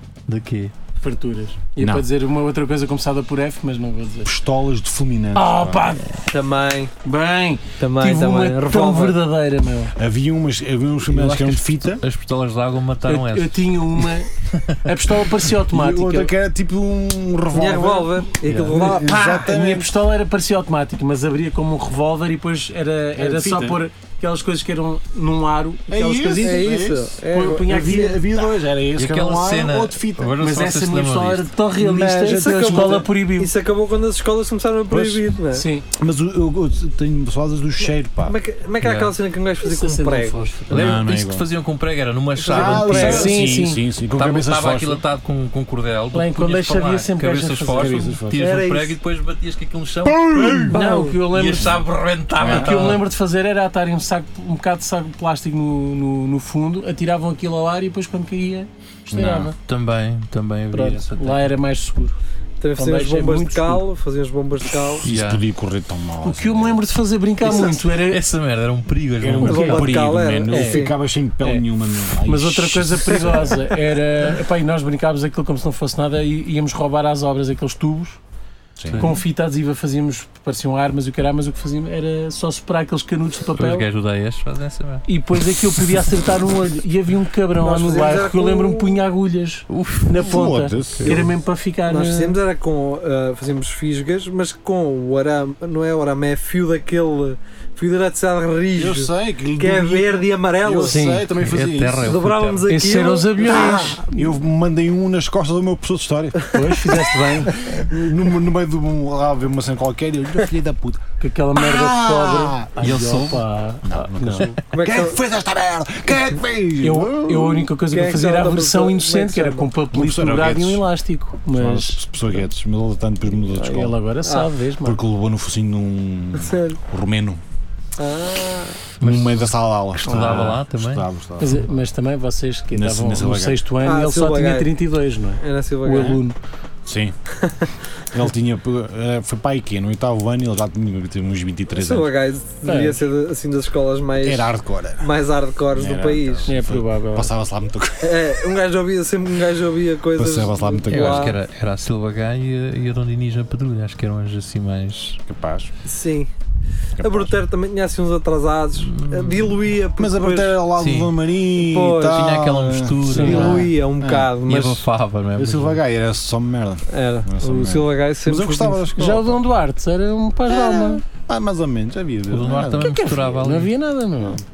De quê? farturas. E Não. para dizer uma outra coisa começada por F, mas não vou dizer. Pistolas de fulminante. Oh pá, Também, bem, também, tá tive também. uma tão Revólver. verdadeira, meu. Havia, umas, havia uns fulminantes que é eram de fita. As pistolas de água mataram Eu, eu essa. tinha uma. A pistola parecia E outra automática. que era tipo um Tinha revólver. revólver. E aquilo Yeah. rolava. Pá, a Exatamente. minha pistola era parecia automática, mas abria como um revólver e depois era, era de só fita. pôr aquelas coisas que eram num aro, É aquelas isso, coisinhas. É É isso. isso. É, Põe- põe aqui. Havia, havia dois, era esse E que era um aquela cena- ar ou de fita. Agora Mas só se essa se minha lembram história era disto. tão realista Mas que a até escola acabou- proibiu. Isso acabou quando as escolas começaram a proibir, não é? Sim. Mas eu, eu, eu tenho saudades do cheiro, pá. Como é que, como é que era Yeah. aquela cena que um gajo fazia Isso com é um prego? fósforo. Lembra Não, não é isso que igual. fazia com prego? Era numa Ah, chave de o prego. cheiro, Sim, sim. sim, com Estava, cabeças estava aquilo fósforas. atado com, com cordel, tu Lá em punhas Condeixa para lá, havia sempre gajas a cabeças fazer fósforas, isso. tiras Era o prego isso. e depois batias com aquilo no chão Não, o que eu e tá- lembro. a chave rebentava. O que eu Ah. lembro de fazer era atarem um, saco, um bocado de saco de plástico no, no, no fundo, atiravam aquilo ao ar e depois quando caía, esteirava. Também, também havia essa Pronto, lá era mais seguro. Também faziam as Também é bombas de muito cal, faziam as bombas de cal. Isso Yeah. podia correr tão mal. assim. O que eu me lembro de fazer brincar Isso- muito era. Essa merda era um perigo. as Era um Mas bombas. o perigo, local era- mano. Eu é. ficava sem pele É. nenhuma. meu. Ai, Mas outra shit. coisa perigosa era. Epá, e nós brincávamos aquilo como se não fosse nada e íamos roubar às obras aqueles tubos Sim. com fita adesiva, fazíamos. pareciam armas e o que era, mas o que fazíamos era só superar aqueles canudos de Os papel gajos odeias fazem essa merda. e depois aquilo podia acertar um olho. E havia um cabrão Nós lá no fazíamos era bairro que eu com- lembro-me punha agulhas na ponta. Foda-se. Que era mesmo para ficar. eh, Nós na- fizemos era com. ah, fazíamos fisgas, mas com o arame. Não é arame, é fio daquele. Fio de eletricidade rijo. Eu sei que, Que é verde e amarelo. Eu sei, também É fazia terra, isso. eu- Dobrávamos aquilo. Ah! Esses eram os aviões. Eu mandei um nas costas do meu professor de história, Pois, fizeste bem. no, no meio meio de um, lá ver uma cena qualquer e eu olho, filha da puta. Com aquela merda de Ah! cobra. Ai, E ele soube? opa. Ah, não. Como é que Quem é que são- fez esta merda? Quem é que fez? Eu, eu a única coisa que Quem é eu que fazia dá era a uma versão pessoa- inocente, que era com Uma papelito pessoa era dobrado e um Guedes. elástico. Mas Mas, pessoa é Guedes, mas ele tanto depois mudou de ele escola. Ah. agora sabe, vês, mano. Porque levou no focinho de um Sério. romeno, Ah, no meio da sala de aula. Ah, Estudava lá também? Estudava, estudava. Mas, eh, mas também vocês que Nesse- estavam nesse no lugar. sexto ano, Ah, ele seu só tinha lagarto. 32, não é? era Silva O Gaia. aluno. Sim. ele tinha. eh, Foi para a IQ, no oitavo ano, ele já tinha teve uns 23 anos. Silva Gaia devia É. ser de- assim das escolas mais, Era hardcore. era. mais hardcores do Era, país. É provável. Passava-se lá muita coisa. É, um gajo ouvia, sempre um gajo ouvia coisas. Passava-se lá muita Eu Lá. acho que era, era a Silva Gay e a, e a Dona Inês na Pedrulha, acho que eram as assim mais. Capaz. Sim. A Brutero também tinha assim uns atrasados. Eh, Diluía, porque Mas a depois bater ao lado Sim. do Marim Pois, e tal. Tinha aquela mistura. Sim. lá, diluía um Ah. bocado, E mas abafava, não é? O Silva Gaia era só merda. era. Não é só O merda. Silva Gaia Mas sempre. eu gostava da foi- Já escola. o Dom Duarte era um paz de alma. Ah, mais ou menos, havia. O Donar é também misturava Não ali. havia nada, não.